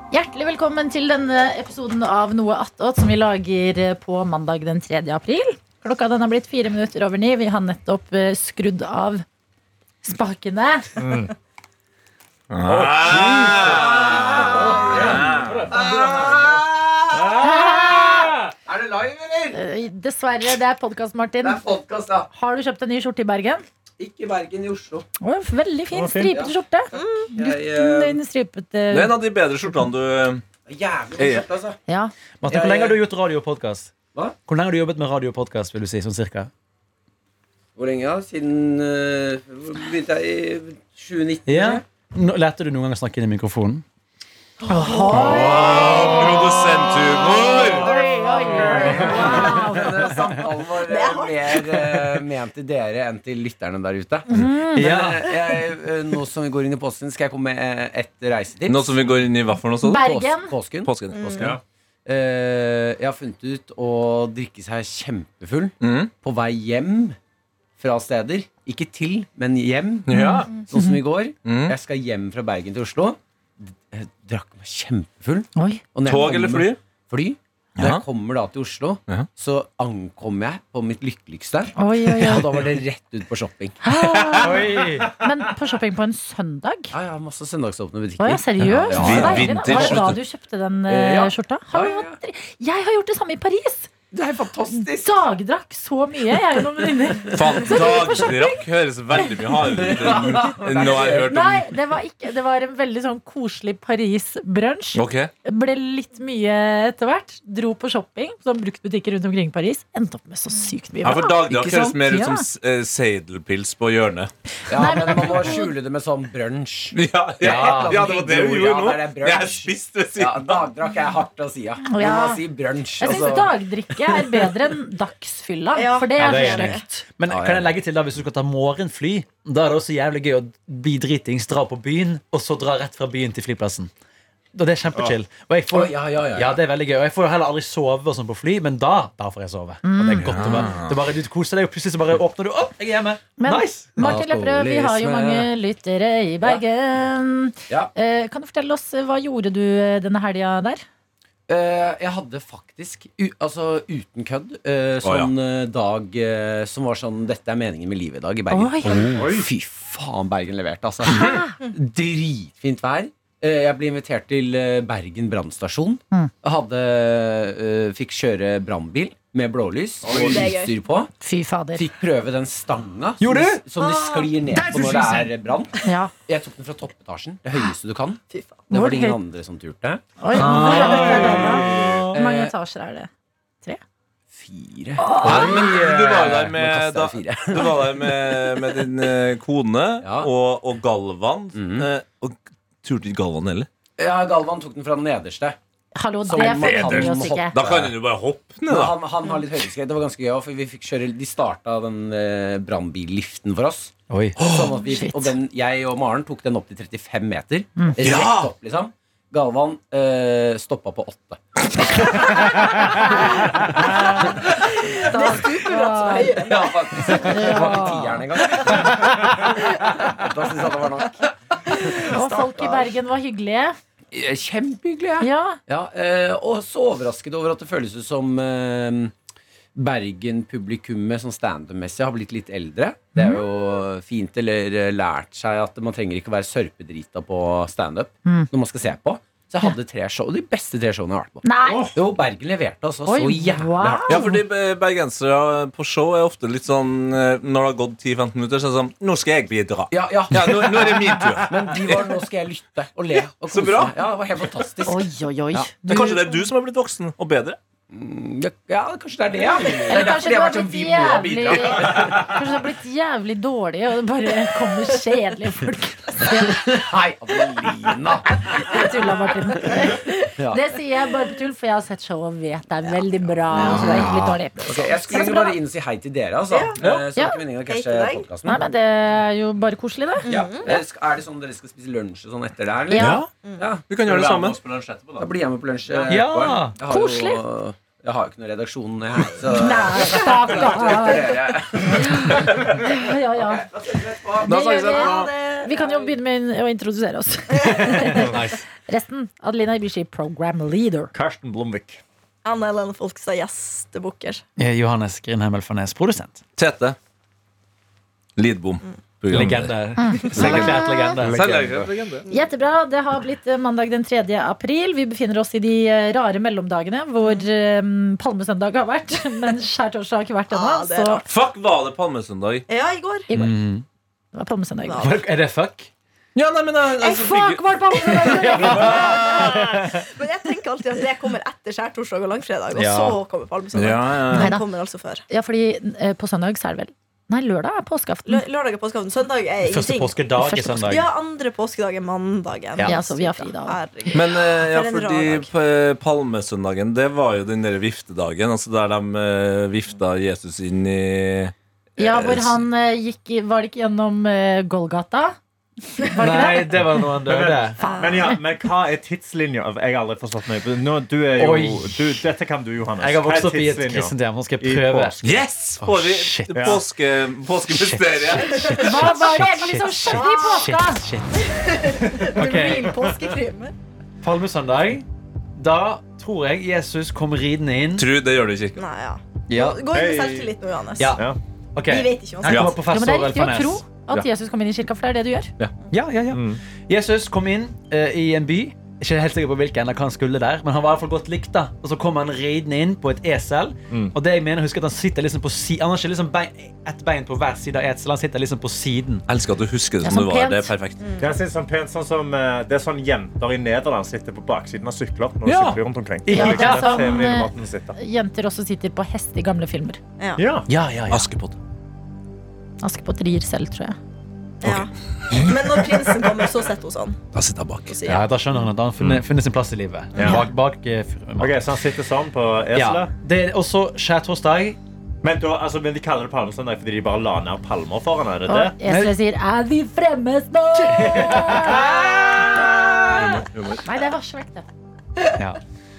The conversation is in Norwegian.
Hjertelig velkommen til denne episoden av Noe attåt, som vi lager eh, på mandag den 3. april. Klokka den har blitt fire minutter over ni. Vi har nettopp eh, skrudd av spakene. Er det live, eller? Eh, Dessverre, det er podkast, Martin. Det er podcast, da. Har du kjøpt en ny skjorte i Bergen? Ikke i Bergen, i Oslo. Å, en veldig fin, Å, fin. stripete skjorte. Jeg, Den er eh, en stripete Det er en av de bedre skjortene du eh, jævlig god skjorte, altså. Ja. Martin, hvor lenge har du gjort radio og podcast? Hva? Hvor lenge har du jobbet med radio og podcast, vil du si, sånn cirka? Hvor lenge da? Siden eh, hvor begynte jeg i 2019? Ja. Nå, lærte du noen gang å snakke inn i mikrofonen? Produsenthumor! Men, eh, Samtalen var eh, mer eh, ment til dere enn til lytterne der ute. Mhm. Ja. Eh, Jeg, eh, nå som vi går inn i posten, skal jeg komme med eh, et reisetips. Nå som vi går inn i hva for noe sånt? Bergen. Pås- Påsken. Påsken. Ja. Eh, jeg har funnet ut å drikke seg kjempefull Mhm. på vei hjem fra steder. Ikke til, men hjem. Ja. Sånn som i går. Mhm. Jeg skal hjem fra Bergen til Oslo. Jeg drakk meg kjempefull. Oi. Og når jeg Tog eller kommer- fly? Fly. Når Ja. jeg kommer da til Oslo, Ja. så ankommer jeg på mitt lykkeligste. Oi, oi, oi. Og da var det rett ut på shopping. Oi! Men på shopping på en søndag? Ja, ja, Masse Å søndagsåpne ja, butikker. seriøst? ja. Ja, Deilig, da. Var det da du kjøpte den eh, Ja. skjorta? Har du Ja, ja. hatt... Jeg har gjort det samme i Paris! Det er fantastisk! Dagdrakk så mye, jeg og noen venninner. Faen, dagdrakk høres veldig mye hardere ut enn noe jeg har hørt om. Nei, det var, ikke, det var en veldig sånn koselig Paris-brunsj. Ok, Ble litt mye etter hvert. Dro på shopping, sånn bruktbutikker rundt omkring i Paris. Endte opp med så sykt mye ja, for bra. Dagdrakk Ikke sant? høres mer ut Ja. som s- eh, seidelpils på hjørnet. Ja, Nei, men men altså, man må apropos- skjule det med sånn brunsj. Ja, ja, ja, det var det du Ja, gjorde det er nå. brunch. Jeg spiste ved Ja, siden av. Dagdrakk er hardt å si, ja. Men Ja. man sier brunsj. Jeg syns Altså. dagdrikke er bedre enn dagsfylla, for det Ja, er det er for jeg enig stygt. Men kan jeg legge til da, hvis du skal ta morgenfly, da er det også jævlig gøy å bli dritings, dra på byen, og så dra rett fra byen til flyplassen. Og det er kjempechill. Og jeg Å, får... ja, ja, ja. Ja, det er veldig gøy. Og jeg får jo heller aldri sove og sånn på fly, men da, da får jeg sove. Og det er godt å være. Det er bare, du koser deg, og plutselig så bare åpner du opp, jeg er hjemme. Men- Nice! Martin Lepperød, vi har jo Alkoholisme. mange lyttere i Bergen. Ja. Eh, kan du fortelle oss, eh, hva gjorde du eh, denne helga der? Eh, jeg hadde faktisk, u altså uten kødd, eh, sånn eh, dag eh, som var sånn Dette er meningen med livet i dag i Bergen. Oi. Oi. Fy faen, Bergen leverte, altså. Dritfint vær. Eh, jeg ble invitert til eh, Bergen brannstasjon. Mm. Jeg Hadde eh, Fikk kjøre brannbil med blålys og Det er gøy. utstyr på. Fy fader. Fikk prøve den stanga som Gjorde de- som de sklir ned på når det er brann. Ja. Jeg tok den fra toppetasjen. Det høyeste du kan. Fy faen. Det Hvor var det ingen høyt? andre som turte. Oi. Hvor mange Ah. Eh, etasjer er det? Fire. Nei, men du var jo der Nå med, kastet da, jeg fire. du var der med, med din eh, kone Ja. og, og Galvan. Mhm. eh, Og turte ikke Galvan heller? Ja, Galvan tok den fra den nederste. Hallo, Som det en forteller vi leder. oss ikke. Da kan hun jo bare hoppe ned, Men da. han, han har litt høydeskrekk. Det var ganske gøy, for vi fikk kjøre De starta den eh, brannbilliften for oss. Oi. Sånn at vi, shit. og den, jeg og Maren tok den opp til 35 meter. Ja! Rett opp, liksom. Galvan eh, stoppa på åtte. Da, Ja, faktisk. Det var ikke tieren engang. Da syns jeg det var nok. og folk i Bergen var hyggelige. Eh, Kjempehyggelig. Ja. Ja, Ja, eh, og så overrasket over at det føles ut som eh, Bergen-publikummet sånn standup-messig har blitt litt eldre. Det Mhm. er jo fint, eller eh, lært seg at man trenger ikke være sørpedrita på standup Mm. når man skal se på. Så jeg hadde tre show, de beste tre showene jeg har vært på. Nei! Jo, Bergen leverte altså Oi, så jævlig wow. hardt. Ja, fordi eh, bergensere på show er ofte litt sånn eh, Når det har gått 10-15 minutter, så er det sånn Nå skal jeg bidra. Ja, ja. Ja, nå, nå er det min tur. Men de var 'nå skal jeg lytte og le' og kose Så bra. meg. Ja, det var helt fantastisk. Oi, oi, oi. Ja. Men kanskje det er du som har blitt voksen og bedre? Mm, Ja, kanskje det er det, ja. Det er Eller derfor kanskje de du har har vært sånn, blitt vi må jævlig bidra. Kanskje du har blitt jævlig dårlig, og det bare kommer kjedelige folk. Nei, Adelina. Jeg tulla, Martin. Ja. Det sier jeg bare på tull, for jeg har sett showet og vet det er veldig bra. Så det er ikke litt dårlig. Ok, Jeg skulle egentlig bare inn og si hei til dere, altså. Eh, Så Ja. ikke meningen å Hei til cashe deg. podkasten. Nei, men det er jo bare koselig, det. Ja. Eh, sk- Er det sånn dere skal spise lunsj og sånn etter det her? Mm. eller? Ja. Ja. Vi kan gjøre det sammen. Da blir jeg med på lunsj. eh, Ja. etterpå. Jeg har jo- Koselig. Jeg har jo ikke noe redaksjon, jeg. Så Nei, stakkar. Ja, ja. Det Da snakkes gjør jeg vi. etterpå. Vi kan jo begynne med å introdusere oss. Nice. Resten Adelina Ibishi, program leader. Karsten Blomvik. Anna Helene Folkstad, gjestebukker. Eh, Johannes Grindheimel Farnes, produsent. Tete. Lidbom. Programleder. Legende. Selvklart legende. Selvlegende. Mm. Legende. Jettebra. Det har blitt eh, mandag den 3. april. Vi befinner oss i de eh, rare mellomdagene hvor eh, palmesøndag har vært, men skjærtorsdag har ikke vært ennå. Ah, det er Så rart. Fuck, var det palmesøndag? Ja, i går. i går. Mm. Det var palmesøndag i går. Fuck, Er det fuck? Ja, nei, men jeg- altså, Fuck, fikk- var det palmesøndag? i går? Men jeg tenker alltid at det kommer etter skjærtorsdag og langfredag, og Ja. så kommer ja, palmesøndag. ja. Nei Den da. kommer altså før. Ja, fordi eh, på søndag så er det vel Nei, lørdag er påskeaften. Lø lørdag er påskeaften. Søndag er Første ingenting. påskedag er Første søndag. Ja, andre påskedag er mandagen. Ja, så vi har fri da. Herregud. Men eh, ja, For en rar fordi dag. p- palmesøndagen, det var jo den der viftedagen. Altså der de eh, vifta Jesus inn i Ja, hvor han eh, gikk i- Var det ikke gjennom eh, Golgata? Var det ikke det? Nei, det var noen døde. Men, ja, men hva er tidslinja? Altså, Jeg har aldri forstått meg på Nå, du er jo, Oi. du, Dette kan du, Johannes. Jeg har vokst opp i et Hva er tidslinja? kristent hjem. Nå skal I jeg prøve. påske. Yes! Å, Får vi shit. påske, påskemysteriet? Hva var det egentlig som skjedde i påska? Shit, shit. Ok, Real påskekrim. Palmesøndag. Da tror jeg Jesus kom ridende inn. Tru, det gjør du ikke. Nei, ja. Ja. Gå inn med Hei. selvtillit nå, Johannes. Ja. Ja. ok Vi Her vet ikke hva Ja. kommer som Ja, men professor det er riktig å Elfarnes. tro at Jesus kom inn i kirka, for det er det du gjør. Ja, ja, ja. Mm. Jesus kom inn eh, i en by. Ikke helt sikker på hvilken eller hva han skulle der, men han var i hvert fall godt likt. da Og så kom han ridende inn på et esel. Mm. Og det jeg mener, husk at Han sitter liksom på si Han har ikke liksom bein, ett bein på hver side av eselet, han sitter liksom på siden. Jeg elsker at du husker det Ja, som sånn du var. Det pent. er perfekt. Det er sånn, pent, sånn som, eh, det er sånn jenter i Nederland sitter på baksiden av sykler når de Ja. sykler rundt omkring. Ja, Det ja, er liksom den sånn, feminine eh, måten å sitte. Jenter også sitter på hest i gamle filmer. Ja. Ja, ja, ja. Askepott. Askepott rir selv, tror jeg. Ja. Men når prinsen kommer, så setter hun sånn Da sitter jeg bak. og sier Ja, Da skjønner han at han har funnet, funnet sin plass i livet. Ja. Bak, bak eh, fr- Ok, Så han sitter sånn på ja. eselet. Det er også skjærtorsdag. Men, da, altså, men de kaller det palmesøndag fordi de bare la ned palmer foran. Er det det? Og eselet sier 'Er vi fremmes nå?' Nei, det er varsvekt, det. Ja.